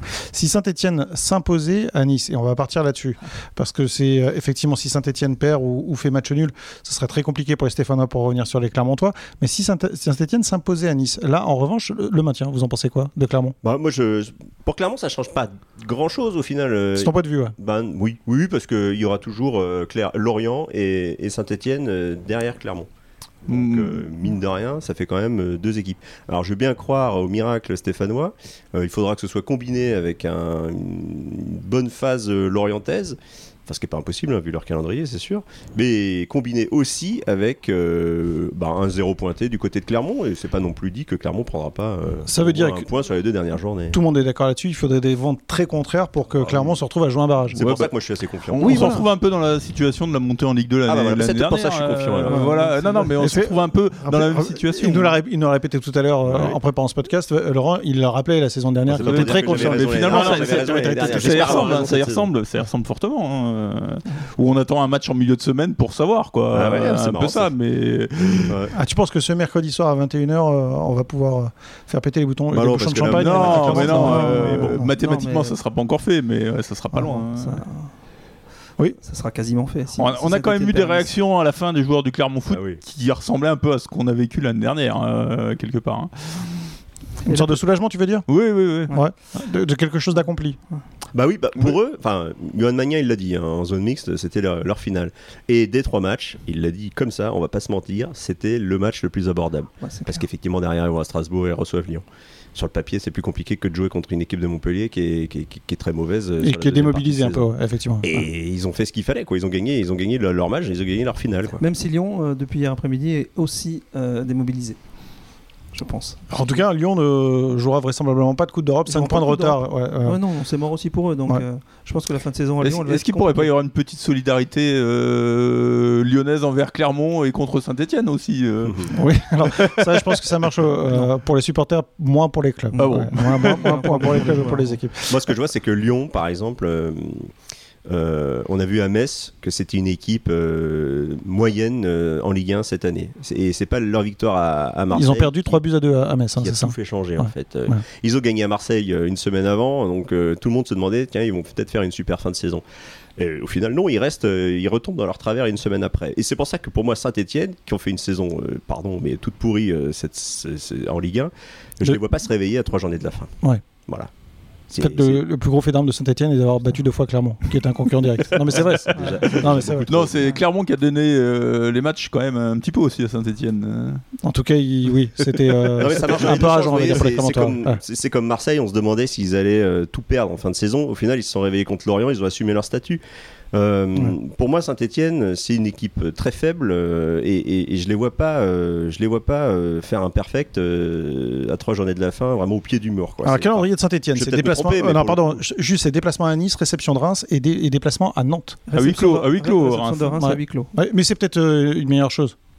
Si Saint-Etienne s'imposait à Nice, et on va partir là-dessus, parce que c'est euh, effectivement si Saint-Etienne perd ou, ou fait match nul, ce serait très compliqué pour les Stéphanois pour revenir sur les Clermontois. Mais si Saint- Saint-Etienne s'imposait à Nice, là en revanche, le, le maintien, vous en pensez quoi de Clermont Bah, moi, je... pour Clermont, ça change pas grand-chose au final. euh, C'est ton point de vue, ouais. Ben, oui, oui, parce qu'il y aura toujours euh, Claire- Lorient et, Saint-Etienne derrière Clermont. Donc, Mm. euh, mine de rien, ça fait quand même euh, deux équipes. Alors, je veux bien croire au miracle stéphanois. Euh, il faudra que ce soit combiné avec un- une bonne phase euh, lorientaise. Enfin, ce qui n'est pas impossible, hein, vu leur calendrier, c'est sûr. Mais combiné aussi avec euh, ben, un zéro pointé du côté de Clermont. Et c'est pas non plus dit que Clermont prendra pas euh, Ça au veut dire moins un que- point sur les deux dernières journées. Tout le monde est d'accord là-dessus, il faudrait des ventes très contraires pour que Ah, Clermont se retrouve à jouer un barrage. C'est Ouais, pour bah- ça que moi je suis assez confiant. on Oui, se voilà. retrouve un peu dans la situation de la montée en Ligue 2 l'année Ah bah voilà, mais l'année c'est peut-être dernière. euh, pour ça que je suis confiant, alors. voilà, non, non, mais on Et se c'est- retrouve un peu bah, dans la même situation. hein. Il nous l'a ré- il nous l'a répété tout à l'heure euh, Ouais. en préparant ce podcast. euh, Laurent, il l'a rappelé la saison dernière. Bah, Ça qu'il veut était pas très dire que j'avais confiant. Ah, mais raison l'année finalement, Ah ça, dernière, j'avais ça- raison l'année ça- dernière. ça y J'espère ressemble, avoir hein, ça y raison cette ressemble, ça y ressemble fortement. hein, euh, Où on attend un match en milieu de semaine pour savoir, quoi. Ah ouais, Euh, c'est un marrant, peu ça, ça. mais. Ouais. Ah, tu penses que ce mercredi soir à 21h, on va pouvoir euh, faire péter les boutons Bah les non, bouchons parce de que là, champagne et euh, Non, attaquer mais Clermont non, dans- euh, euh, bon, non. mathématiquement, mais- Ah, ça sera pas encore fait, mais ouais, ça sera pas loin. hein. Ça, Oui. ça sera quasiment fait. si- On, si on a quand même eu des Saint-Étienne perd Nice. réactions à la fin des joueurs du Clermont Foot Ah oui. qui ressemblaient un peu à ce qu'on a vécu l'année dernière, euh, quelque part. hein. Une sorte de soulagement, tu veux dire Oui, oui, oui. Ouais. De, de quelque chose d'accompli. Bah oui, bah, pour eux, enfin, Johan Magnin, il l'a dit, hein, en zone mixte, c'était leur, leur finale. Et des trois matchs, il l'a dit comme ça, on va pas se mentir, c'était le match le plus abordable. Ouais, c'est Parce clair. qu'effectivement, derrière, ils vont à Strasbourg et ils reçoivent Lyon. Sur le papier, c'est plus compliqué que de jouer contre une équipe de Montpellier qui est, qui est- qui est- qui est très mauvaise. euh, Et sur la qui est deuxième partie de démobilisé un peu, saison. ouais, effectivement. Ouais. Et ils ont fait ce qu'il fallait, quoi. Ils ont gagné, ils ont gagné leur, leur match, ils ont gagné leur finale, quoi. Même si Lyon, euh, depuis hier après-midi, est aussi euh, démobilisé, je pense. Alors, En tout cas, Lyon ne jouera vraisemblablement pas de Coupe d'Europe, Ils 5 auront points de pas de Coupe retard. Oh ouais, euh, ouais. Ouais, non, c'est mort aussi pour eux. Donc Ah. Ouais. euh, je pense que la fin de saison à Lyon, Est-ce elle va est-ce être qu'il pourrait pas y compliquée. avoir une petite solidarité euh, lyonnaise envers Clermont et contre Saint-Etienne aussi euh Mhm. Oui, alors ça, je pense que ça marche euh, pour les supporters, moins pour les clubs. Ah bon. moins, moins- moins pour, pour les clubs et pour les équipes. Moi, ce que je vois, c'est que Lyon, par exemple, euh, euh, on a vu à Metz que c'était une équipe euh, moyenne euh, en Ligue 1 cette année. C'est- Et c'est pas leur victoire à, à Marseille. Ils ont perdu 3 buts à 2 à à Metz, hein, qui a c'est ça tout fait changer en Ouais. fait. Euh, Ouais. Ils ont gagné à Marseille euh, une semaine avant, donc euh, tout le monde se demandait tiens ils vont peut-être faire une super fin de saison. Et au final non, ils restent, euh, ils retombent dans leur travers une semaine après. Et c'est pour ça que pour moi Saint-Étienne, qui ont fait une saison, euh, pardon mais toute pourrie euh, cette, ce- ce- en Ligue 1, je Je- les vois pas se réveiller à trois journées de la fin. Ouais. Voilà. C'est- Peut-être le, le plus gros fait d'armes de Saint-Etienne est d'avoir battu deux fois Clermont, qui est un concurrent direct. Non, mais c'est vrai. c'est- Déjà. Non, mais c'est vrai. Non, c'est Clermont qui a donné euh, les matchs quand même un petit peu aussi à Saint-Etienne. hein. En tout cas, il- oui, c'était euh, Non, mais ça c'était marche dans un les deux parage, sens, on va vous dire, pour les voyez, c'est- c'est commentateurs. comme- Ouais. C'est c'est comme Marseille, on se demandait s'ils allaient euh, tout perdre en fin de saison. Au final, ils se sont réveillés contre Lorient, ils ont assumé leur statut. Euh, Ouais. Pour moi, Saint-Etienne, c'est une équipe très faible euh, et, et- et je les vois pas, euh, je les vois pas euh, faire un perfect euh, à trois journées de la fin, vraiment au pied du mur. Quoi. Alors, C'est- calendrier de Saint-Etienne, Je c'est vais peut-être me déplacement. tromper, mais euh, non, pour le pardon, coup. ju- juste c'est déplacement à Nice, réception de Reims et, dé- et déplacement à Nantes. À huis clos, à huis clos, Réception de Reims. Reims Ouais. à huis clos. Ouais, mais c'est peut-être euh, une meilleure chose